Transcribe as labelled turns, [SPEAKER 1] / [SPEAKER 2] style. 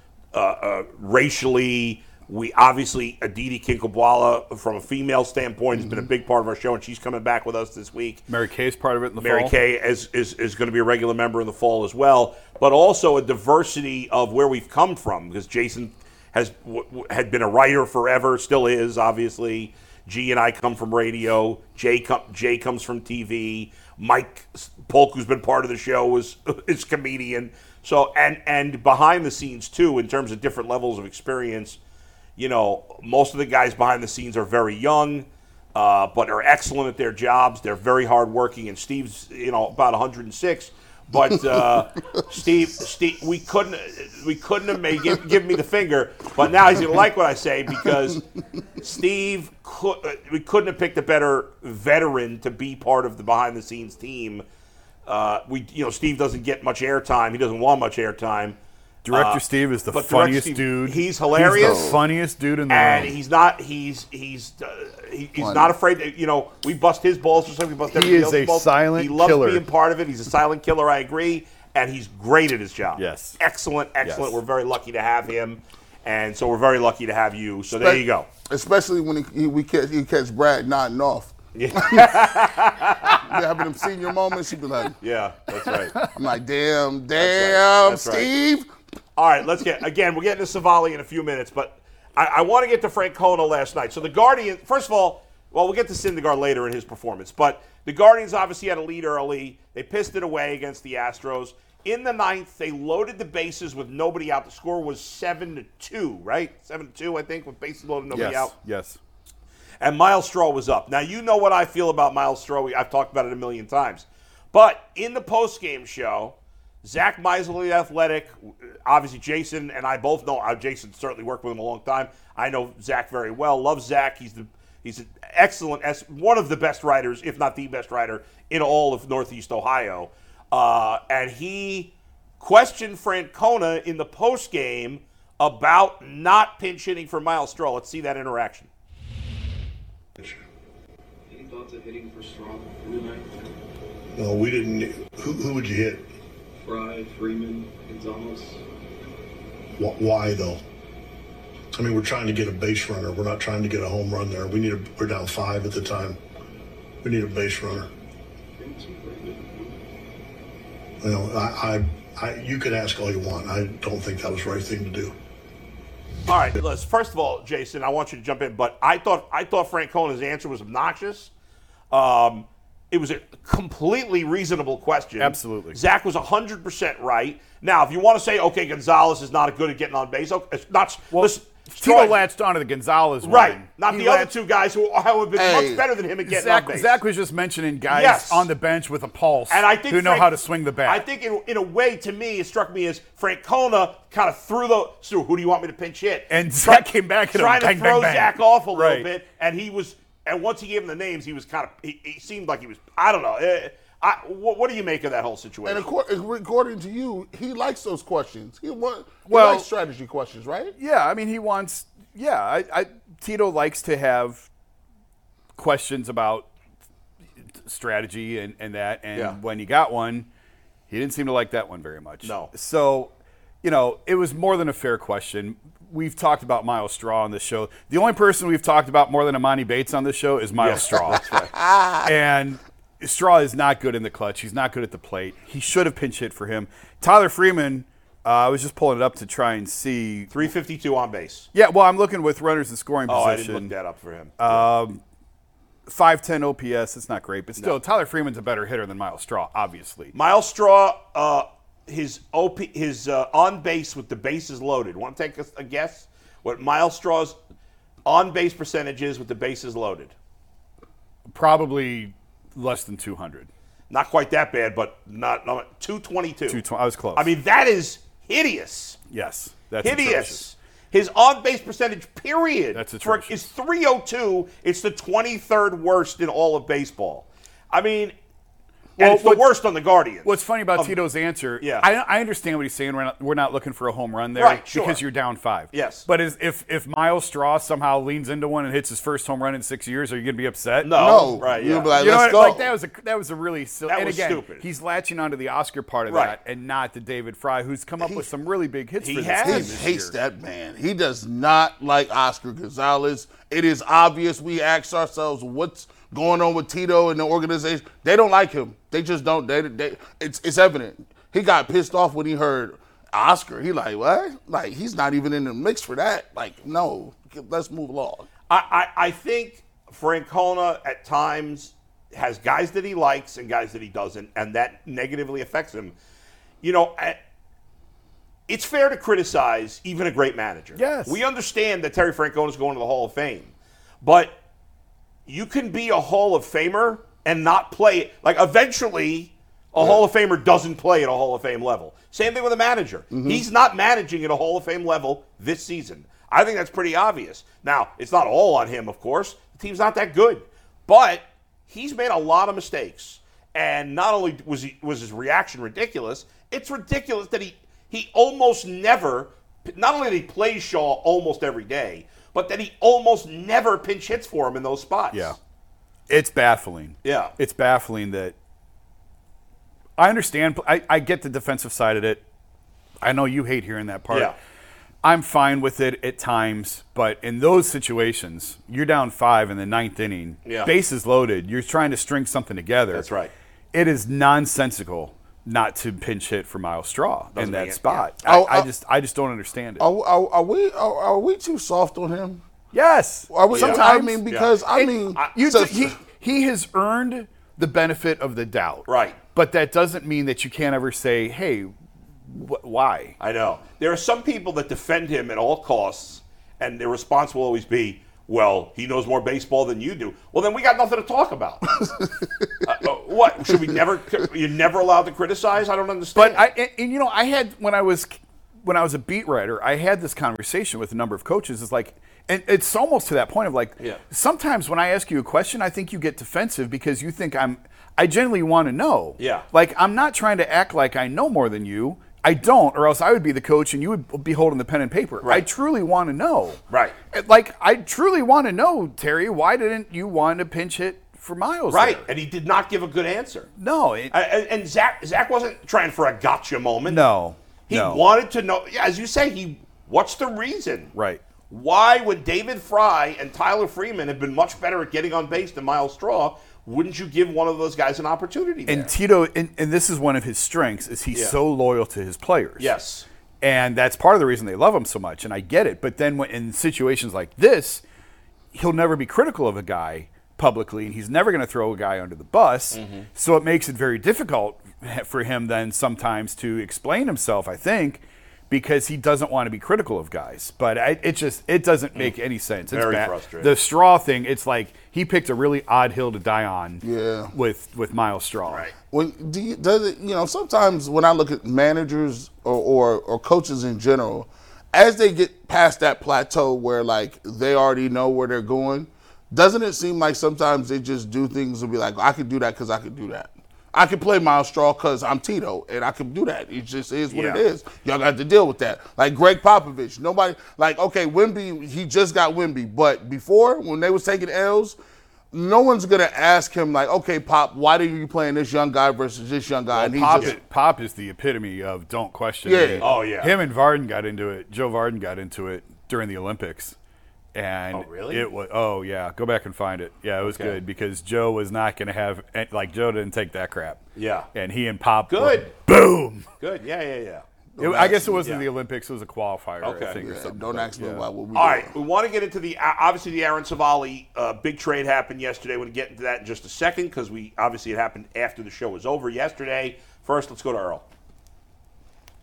[SPEAKER 1] uh, uh, racially. We obviously Aditi Kinkabwala, from a female standpoint, has been a big part of our show, and she's coming back with us this week.
[SPEAKER 2] Mary Kay's part of it in the
[SPEAKER 1] Mary
[SPEAKER 2] fall.
[SPEAKER 1] Kay is, is, is going to be a regular member in the fall as well, but also a diversity of where we've come from because Jason has w- w- had been a writer forever, still is obviously. G and I come from radio. Jay com- Jay comes from TV. Mike S- Polk, who's been part of the show, is is comedian. So and and behind the scenes too, in terms of different levels of experience, you know, most of the guys behind the scenes are very young uh, but are excellent at their jobs. They're very hardworking, and Steve's you know about 106. But uh, Steve, Steve, we couldn't we couldn't have made give, give me the finger. But now he's gonna like what I say because Steve could, we couldn't have picked a better veteran to be part of the behind the scenes team. Uh, we you know Steve doesn't get much airtime. He doesn't want much airtime.
[SPEAKER 2] Director Steve is the
[SPEAKER 1] uh, but Director
[SPEAKER 2] funniest
[SPEAKER 1] Steve-
[SPEAKER 2] dude.
[SPEAKER 1] he's hilarious.
[SPEAKER 2] the funniest dude in the
[SPEAKER 1] and
[SPEAKER 2] room.
[SPEAKER 1] he's not he's he's uh, he, he's not afraid to, you know we bust his balls or something we bust everybody
[SPEAKER 2] is
[SPEAKER 1] else's
[SPEAKER 2] a
[SPEAKER 1] balls.
[SPEAKER 2] silent
[SPEAKER 1] he loves
[SPEAKER 2] killer.
[SPEAKER 1] being part of it he's a silent killer i agree and he's great at his job
[SPEAKER 2] Yes.
[SPEAKER 1] excellent excellent
[SPEAKER 2] Yes.
[SPEAKER 1] we're very lucky to have him and so we're very lucky to have you so there you go
[SPEAKER 3] Especially when he, he, we catch, he catch Brad nodding off. Yeah. having them senior moments, she'd be like,
[SPEAKER 1] yeah that's right
[SPEAKER 3] I'm like, damn, damn,
[SPEAKER 1] That's right.
[SPEAKER 3] Steve.
[SPEAKER 1] all right let's get again we'll get into savali in a few minutes but i, I want to get to francona last night so the guardian first of all well we'll get to Syndergaard later in his performance but the guardians obviously had a lead early they pissed it away against the astros in the ninth they loaded the bases with nobody out the score was seven to two right seven to two i think with bases loaded nobody
[SPEAKER 2] yes,
[SPEAKER 1] out
[SPEAKER 2] yes.
[SPEAKER 1] and Miles Straw was up. Now you know what I feel about Miles Straw. We- I've talked about it a million times. But in the postgame show, Zach Misley, the Athletic, obviously Jason and I both know. uh, Jason certainly worked with him a long time. I know Zach very well. Love Zach. He's the he's an excellent, as one of the best writers, if not the best writer in all of Northeast Ohio. Uh, and he questioned Francona in the postgame about not pinch hitting for Miles Straw. Let's see that interaction.
[SPEAKER 4] Any thoughts of hitting for Straw through the ninth?
[SPEAKER 5] No, we didn't. Who, who would you hit?
[SPEAKER 4] Fry, Freeman, Gonzalez.
[SPEAKER 5] Wh- Why though? I mean, we're trying to get a base runner. We're not trying to get a home run there. We need a. We're down five at the time. We need a base runner.
[SPEAKER 4] Didn't see Freeman.
[SPEAKER 5] You know, I, I, I you could ask all you want. I don't think that was the right thing to do.
[SPEAKER 1] All right, let's, first of all, Jason, I want you to jump in, but I thought I thought Francona's answer was obnoxious. Um, it was a completely reasonable question.
[SPEAKER 2] Absolutely.
[SPEAKER 1] Zach was 100% right. Now, if you want to say, okay, Gonzalez is not good at getting on base, okay, it's not.
[SPEAKER 2] Well,
[SPEAKER 1] listen,
[SPEAKER 2] Tito
[SPEAKER 1] Troy-
[SPEAKER 2] latched onto the Gonzalez
[SPEAKER 1] Right.
[SPEAKER 2] one.
[SPEAKER 1] Not
[SPEAKER 2] He
[SPEAKER 1] the other
[SPEAKER 2] latched-
[SPEAKER 1] two guys who have been
[SPEAKER 3] Hey,
[SPEAKER 1] much better than him at getting on
[SPEAKER 2] Zach,
[SPEAKER 1] base.
[SPEAKER 2] Zach was just mentioning guys
[SPEAKER 1] Yes.
[SPEAKER 2] on the bench with a pulse
[SPEAKER 1] And I think
[SPEAKER 2] who know
[SPEAKER 1] Frank-
[SPEAKER 2] how to swing the bat.
[SPEAKER 1] I think in, in a way, to me, it struck me as Francona kind of threw the so who do you want me to pinch hit?
[SPEAKER 2] And Zach came back at him,
[SPEAKER 1] trying
[SPEAKER 2] bang,
[SPEAKER 1] to throw
[SPEAKER 2] bang, bang.
[SPEAKER 1] Zach off a little
[SPEAKER 2] Right.
[SPEAKER 1] bit, and he was. And once he gave him the names, he was kind of. He, he seemed like he was. I don't know. eh, I, what, what do you make of that whole
[SPEAKER 3] And
[SPEAKER 1] situation?
[SPEAKER 3] according, according to you, he likes those questions. He, want, he
[SPEAKER 2] Well-
[SPEAKER 3] likes strategy questions, right?
[SPEAKER 2] yeah, I mean, he wants. Yeah, I, I, Tito likes to have questions about strategy and, and that. And
[SPEAKER 1] Yeah.
[SPEAKER 2] when he got one, he didn't seem to like that one very much.
[SPEAKER 1] No.
[SPEAKER 2] So, you know, it was more than a fair question. We've talked about Miles Straw on this show. The only person we've talked about more than Amani Bates on this show is Miles Straw. and Straw is not good in the clutch. He's not good at the plate. He should have pinch hit for him. Tyler Freeman, uh, I was just pulling it up to try and see.
[SPEAKER 1] Three fifty-two on base.
[SPEAKER 2] Yeah, well, I'm looking with runners in scoring
[SPEAKER 1] Oh, I
[SPEAKER 2] position. Uh,
[SPEAKER 1] didn't look that up for him.
[SPEAKER 2] 510 OPS, it's not great, but still, Tyler Freeman's a better hitter than Miles Straw, obviously.
[SPEAKER 1] Miles Straw, uh, his op, his uh, on base with the bases loaded. Want to take a, a guess what Miles Straw's on base percentage is with the bases loaded?
[SPEAKER 2] Probably less than 200.
[SPEAKER 1] Not quite that bad, but not, not two twenty-two.
[SPEAKER 2] 220. I was close.
[SPEAKER 1] I mean, that is hideous.
[SPEAKER 2] yes, that's atrocious.
[SPEAKER 1] hideous. His on base percentage, period,
[SPEAKER 2] That's
[SPEAKER 1] for-
[SPEAKER 2] atrocious.
[SPEAKER 1] is 302. It's the 23rd worst in all of baseball. I mean, and
[SPEAKER 2] Well,
[SPEAKER 1] it's the
[SPEAKER 2] what-
[SPEAKER 1] worst on the Guardians.
[SPEAKER 2] What's funny about Tito's answer?
[SPEAKER 1] Um, yeah.
[SPEAKER 2] I, I understand what he's saying. We're not, we're not looking for a home run there
[SPEAKER 1] Right, sure.
[SPEAKER 2] because you're down five.
[SPEAKER 1] Yes.
[SPEAKER 2] but is, if if Miles Straw somehow leans into one and hits his first home run in six years, are you going to be upset?
[SPEAKER 1] no,
[SPEAKER 3] No,
[SPEAKER 1] right?
[SPEAKER 3] you'll
[SPEAKER 1] yeah.
[SPEAKER 3] be like,
[SPEAKER 2] You know,
[SPEAKER 3] let's
[SPEAKER 2] what?
[SPEAKER 3] go.
[SPEAKER 2] like that was a that was a really silly.
[SPEAKER 1] That
[SPEAKER 2] and
[SPEAKER 1] was
[SPEAKER 2] again,
[SPEAKER 1] stupid.
[SPEAKER 2] he's latching onto the Oscar part of
[SPEAKER 1] Right.
[SPEAKER 2] that and not the David Fry, who's come up with some really big hits
[SPEAKER 1] He
[SPEAKER 2] for this
[SPEAKER 1] has.
[SPEAKER 2] team
[SPEAKER 3] He
[SPEAKER 2] this
[SPEAKER 3] hates
[SPEAKER 2] year.
[SPEAKER 3] that man. He does not like Oscar Gonzalez. It is obvious. We ask ourselves what's going on with Tito and the organization. They don't like him. They just don't. They, they it's it's evident. He got pissed off when he heard Oscar. He like what? Like he's not even in the mix for that. Like no, let's move along.
[SPEAKER 1] I, I, I think Francona at times has guys that he likes and guys that he doesn't, and that negatively affects him. You know, I- it's fair to criticize even a great manager.
[SPEAKER 2] Yes.
[SPEAKER 1] We understand that Terry Francona is going to the Hall of Fame, but you can be a Hall of Famer and not play. Like eventually, a Hall of Famer doesn't play at a Hall of Fame level. Same thing with a manager. He's not managing at a Hall of Fame level this season. I think that's pretty obvious. Now, it's not all on him, of course. The team's not that good, but he's made a lot of mistakes. And not only was he, was his reaction ridiculous, it's ridiculous that he he almost never not only that he plays Shaw almost every day, but that he almost never pinch hits for him in those spots.
[SPEAKER 2] Yeah. It's baffling.
[SPEAKER 1] Yeah.
[SPEAKER 2] It's baffling that I understand. I, I get the defensive side of it. I know you hate hearing that part.
[SPEAKER 1] Yeah.
[SPEAKER 2] I'm fine with it at times, but in those situations, you're down five in the ninth inning,
[SPEAKER 1] Yeah.
[SPEAKER 2] bases loaded, you're trying to string something together.
[SPEAKER 1] That's right.
[SPEAKER 2] It is nonsensical not to pinch hit for Miles Straw
[SPEAKER 1] make
[SPEAKER 2] in that
[SPEAKER 1] it-
[SPEAKER 2] spot.
[SPEAKER 3] yeah. Oh,
[SPEAKER 2] I, I
[SPEAKER 3] oh.
[SPEAKER 2] just I just don't understand it.
[SPEAKER 3] Are, are, are we are, are we too soft on him?
[SPEAKER 2] yes.
[SPEAKER 3] Are we, I
[SPEAKER 2] Sometimes
[SPEAKER 3] mean, because I mean,
[SPEAKER 2] you
[SPEAKER 3] so-
[SPEAKER 2] he he has earned the benefit of the doubt.
[SPEAKER 1] Right.
[SPEAKER 2] But that doesn't mean that you can't ever say, "Hey, wh- why?"
[SPEAKER 1] I know. There are some people that defend him at all costs, and their response will always be, well, he knows more baseball than you do. Well, then we got nothing to talk about. Uh, uh, what? Should we never, you're never allowed to criticize? I don't understand.
[SPEAKER 2] But I and, and, you know, I had when I was when I was a beat writer, I had this conversation with a number of coaches. It's like and it's almost to that point of like
[SPEAKER 1] Yeah.
[SPEAKER 2] sometimes when I ask you a question, I think you get defensive because you think I'm I generally want to know.
[SPEAKER 1] Yeah.
[SPEAKER 2] Like I'm not trying to act like I know more than you. I don't, or else I would be the coach and you would be holding the pen and paper. I
[SPEAKER 1] Right.
[SPEAKER 2] truly want to know.
[SPEAKER 1] Right.
[SPEAKER 2] Like I truly want to know, Terry, why didn't you want to pinch hit for Miles?
[SPEAKER 1] right.
[SPEAKER 2] there?
[SPEAKER 1] And he did not give a good answer.
[SPEAKER 2] No. It,
[SPEAKER 1] I- And, and Zach, Zach wasn't trying for a gotcha moment.
[SPEAKER 2] no.
[SPEAKER 1] He
[SPEAKER 2] no.
[SPEAKER 1] wanted to know, yeah, as you say, he what's the reason?
[SPEAKER 2] Right.
[SPEAKER 1] Why, when David Fry and Tyler Freeman have been much better at getting on base than Miles Straw, wouldn't you give one of those guys an opportunity?
[SPEAKER 2] And
[SPEAKER 1] there?
[SPEAKER 2] Tito, and, and this is one of his strengths, is he's
[SPEAKER 1] Yeah.
[SPEAKER 2] so loyal to his players.
[SPEAKER 1] yes,
[SPEAKER 2] And that's part of the reason they love him so much. And I get it. But then when, in situations like this, he'll never be critical of a guy publicly, and he's never going to throw a guy under the bus.
[SPEAKER 1] Mm-hmm.
[SPEAKER 2] So it makes it very difficult for him then sometimes to explain himself, I think, because he doesn't want to be critical of guys. But I, it just it doesn't make any sense. It's
[SPEAKER 1] Mm. Very
[SPEAKER 2] bad.
[SPEAKER 1] frustrating.
[SPEAKER 2] The straw thing, it's like he picked a really odd hill to die on
[SPEAKER 3] Yeah.
[SPEAKER 2] with with Miles Straw. Right.
[SPEAKER 3] when do you, does it, you know sometimes when I look at managers or, or or coaches in general, as they get past that plateau where like they already know where they're going, doesn't it seem like sometimes they just do things and be like, I could do that because I could do that. I can play Miles Straw because I'm Tito and I can do that. It just is what it
[SPEAKER 2] Yeah.
[SPEAKER 3] is. Y'all got to deal with that. Like Greg Popovich, nobody like okay Wimby. He just got Wimby, but before when they was taking L's, no one's gonna ask him like, okay, Pop, why are you playing this young guy versus this young guy? and he
[SPEAKER 2] Pop,
[SPEAKER 3] just,
[SPEAKER 2] is, Pop is the epitome of don't question.
[SPEAKER 3] Yeah.
[SPEAKER 2] me.
[SPEAKER 1] Oh, yeah.
[SPEAKER 2] Him and Varden got into it. Joe Varden got into it during the Olympics, and
[SPEAKER 1] Oh, really?
[SPEAKER 2] it was. Oh yeah, go back and find it. Yeah, it was good because Joe was not going to have and, like Joe didn't take that crap.
[SPEAKER 1] Yeah.
[SPEAKER 2] and he and Pop. were-
[SPEAKER 1] Good.
[SPEAKER 2] boom.
[SPEAKER 1] good, yeah, yeah, yeah.
[SPEAKER 2] It- I guess it wasn't
[SPEAKER 1] yeah.
[SPEAKER 2] the Olympics. It was a qualifier.
[SPEAKER 1] Okay.
[SPEAKER 2] I think, or
[SPEAKER 3] Yeah,
[SPEAKER 2] something.
[SPEAKER 3] don't ask me about what we.
[SPEAKER 1] All
[SPEAKER 3] doing.
[SPEAKER 1] right, we want to get into the uh, obviously the Aaron Savali uh, big trade happened yesterday. We'll get into that in just a second because we obviously it happened after the show was over yesterday. First, let's go to Earl.